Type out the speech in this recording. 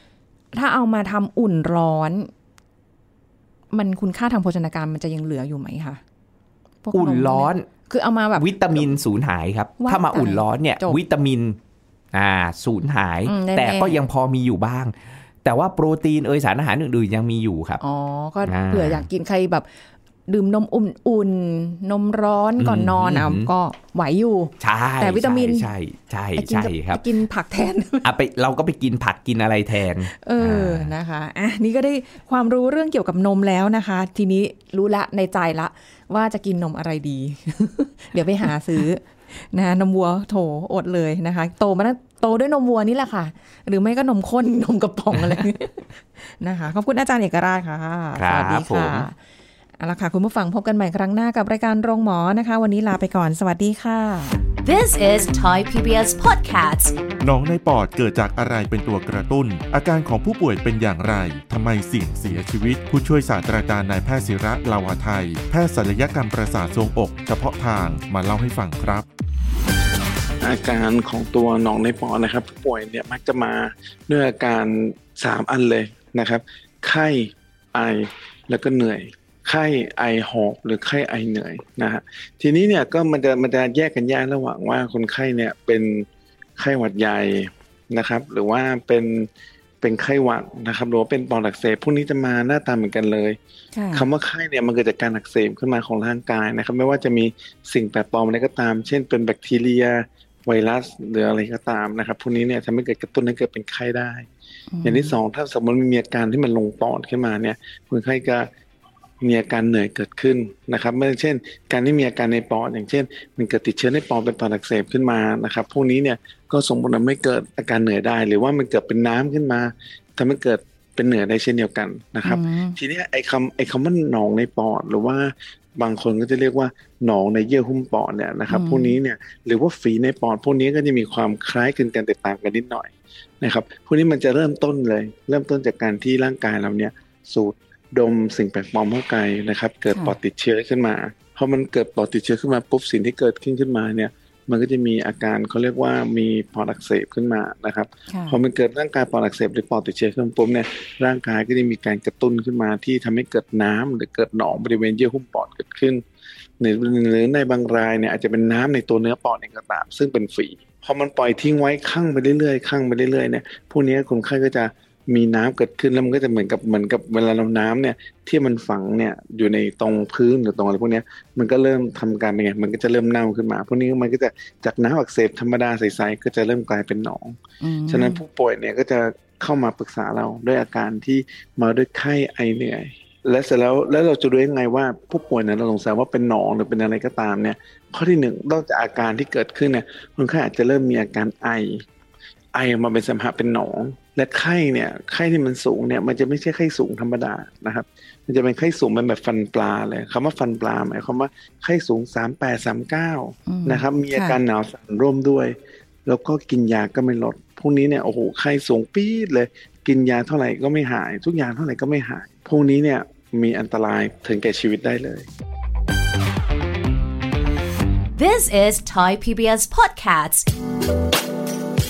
ถ้าเอามาทำอุ่นร้อน มันคุณค่าทางโภชนาการมันจะยังเหลืออยู่ไหมคะพวกอุ่นมร้อน คือเอามาแบบวิตามินสูญหายครับว่าถ้ามาตายอุ่นร้อนเนี่ยจบวิตามิน อ่าสูญหายอืมแน่ๆแต่ก็ยังพอมีอยู่บ้าง แต่ว่าโปรตีนเอยสารอาหารอื่นๆยังมีอยู่ครับ อ๋อ ก็อ่าเผื่ออยากกินใครแบบดื่มนมอุ่นๆ นมร้อนก่อนนอนอะอืมก็ไหวอยู่ ใช่ แต่วิตามิน ใช่ ใช่ไปกินใช่กับครับไปกินผักแทนอะไปเราก็ไปกินผักกินอะไรแทน เออ นะคะ อะ นี่ก็ได้ความรู้เรื่องเกี่ยวกับนมแล้วนะคะ ทีนี้รู้ละในใจละว่าจะกินนมอะไรดี เดี๋ยวไปหาซื้อ นะนมวัวโถอดเลยนะคะ โตมาตั้งโตด้วยนมวัวนี่แหละค่ะ หรือไม่ก็นมข้นนมกระป๋องอะไรนะคะ ขอบคุณอาจารย์เอกราชค่ะครัสบวัสดีผค่ะม เอาละค่ะ คุณผู้ฟังพบกันใหม่ครั้งหน้ากับรายการโรงหมอนะคะ วันนี้ลาไปก่อนสวัสดีค่ะ This is Thai PBS Podcast. หนองในปอดเกิดจากอะไรเป็นตัวกระตุ้น อาการของผู้ป่วยเป็นอย่างไรทำไมเสี่ยงเสียชีวิต ผู้ช่วยศาสตราจารย์นายแพทย์ศิระลาวาไทย แพทย์ศัลยกรรมประสาททรวงอก เฉพาะทางมาเล่าให้ฟังครับอาการของตัวหนองในปอดนะครับผู้ป่วยเนี่ยมักจะมาด้วยอาการ 3 อันเลยนะครับ ไข้ไอแล้วก็เหนื่อย ไข้ไอหอบหรือไข้ไอเหนื่อยนะฮะทีนี้เนี่ยก็มันจะมันจะแยกกันยากระหว่างว่าคนไข้เนี่ยเป็นไข้หวัดใหญ่นะครับ หรือว่าเป็นเป็นไข้หวัดนะครับหรือว่าเป็นปอดอักเสบพวกนี้จะมาหน้าตาเหมือนกันเลยค่ะคำว่าไข้เนี่ยมันเกิดจากการอักเสบขึ้นมาของร่างกายนะครับ ไม่ว่าจะมีสิ่งแปลกปลอมอะไรก็ตาม เช่น เป็นแบคทีเรียไวรัสหรืออะไรก็ตามนะครับพวกนี้เนี่ยทำให้เกิดกระตุ้นให้เกิดเป็นไข้ได้ อย่างที่สองถ้าสมมติมันมีอาการที่มันลงปอดขึ้นมาเนี่ยคนไข้ก็ มีอาการเหนื่อยเกิดขึ้นนะครับไม่เช่น การที่มีอาการในปอดอย่างเช่น มันเกิดติดเชื้อในปอดเป็นปอดอักเสบขึ้นมานะครับ พวกนี้เนี่ยก็ส่งผลทำให้เกิดอาการเหนื่อยได้ หรือว่ามันเกิดเป็นน้ำขึ้นมาทำให้เกิดเป็นเหนื่อยได้เช่นเดียวกันนะครับอืมทีเนี้ยไอ้คำไอ้คำว่าหนองในปอดหรือว่าบางคนก็จะเรียกว่าหนองในเยื่อหุ้มปอดเนี่ยนะครับอืมพวกนี้เนี่ยหรือว่าฝีในปอดพวกนี้ก็จะมีความคล้ายคลึงกันแตกต่างกันนิดหน่อยนะครับพวกนี้มันจะเริ่มต้นเลย เริ่มต้นจากการที่ร่างกายเราเนี่ยสูด ดมสิ่งแปลกปลอมเข้าไปนะครับ เกิดปอดติดเชื้อขึ้นมาพอมันเกิดปอดติดเชื้อขึ้นมาปุ๊บสิ่งที่เกิดขึ้นขึ้นมาเนี่ยมันก็จะมีอาการเขาเรียกว่ามีปอดอักเสบขึ้นมานะครับค่ะพอมันเกิดร่างกายปอดอักเสบหรือปอดติดเชื้อขึ้นปุ๊บเนี่ยร่างกายก็จะมีการกระตุ้นขึ้นมาที่ทำให้เกิดน้ำหรือเกิดหนองบริเวณเยื่อหุ้มปอดเกิดขึ้นหรือหรือในบางรายเนี่ยอาจจะเป็นน้ำในตัวเนื้อปอดเองก็ตามซึ่งเป็นฝีพอมันปล่อยทิ้งไว้ข้างไปเรื่อยๆข้างไปเรื่อยๆเนี่ยพวกนี้คนไข้ก็จะ มีน้ำเกิดขึ้นแล้วมันก็จะเหมือนกับเหมือนกับเวลาเราน้ำเนี่ย ที่มันฝังเนี่ยอยู่ในตรงพื้นหรือตรงอะไรพวกเนี้ยมันก็เริ่มทำการเป็นไงมันก็จะเริ่มเน่าขึ้นมาพวกนี้มันก็จะจากน้ำอักเสบธรรมดาใสๆก็จะเริ่มกลายเป็นหนองอืมฉะนั้นผู้ป่วยเนี่ยก็จะเข้ามาปรึกษาเราด้วยอาการที่มาด้วยไข้ไอเหนื่อย และเสร็จแล้วแล้วเราจะรู้ยังไงว่าผู้ป่วยเนี่ยเราสงสัยว่าเป็นหนองหรือเป็นอะไรก็ตามเนี่ย ข้อที่หนึ่งนอกจากอาการที่เกิดขึ้นเนี่ยคนไข้อาจจะเริ่มมีอาการไอ ไอออกมาเป็นสัมผัสเป็นหนอง และไข้เนี่ยไข้ที่มันสูงเนี่ยมันจะไม่ใช่ไข้สูงธรรมดานะครับ มันจะเป็นไข้สูงเป็นแบบฟันปลาเลยคำว่าฟันปลาหมายความว่าไข้สูง38 39นะครับ มีอาการหนาวสั่นร่วมด้วย แล้วก็กินยาก็ไม่ลดพวกนี้เนี่ยโอ้โหไข้สูงปี๊ดเลย กินยาเท่าไหร่ก็ไม่หาย ทุกอย่างเท่าไหร่ก็ไม่หาย พวกนี้เนี่ยมีอันตรายถึงแก่ชีวิตได้เลย This is Thai PBS Podcast.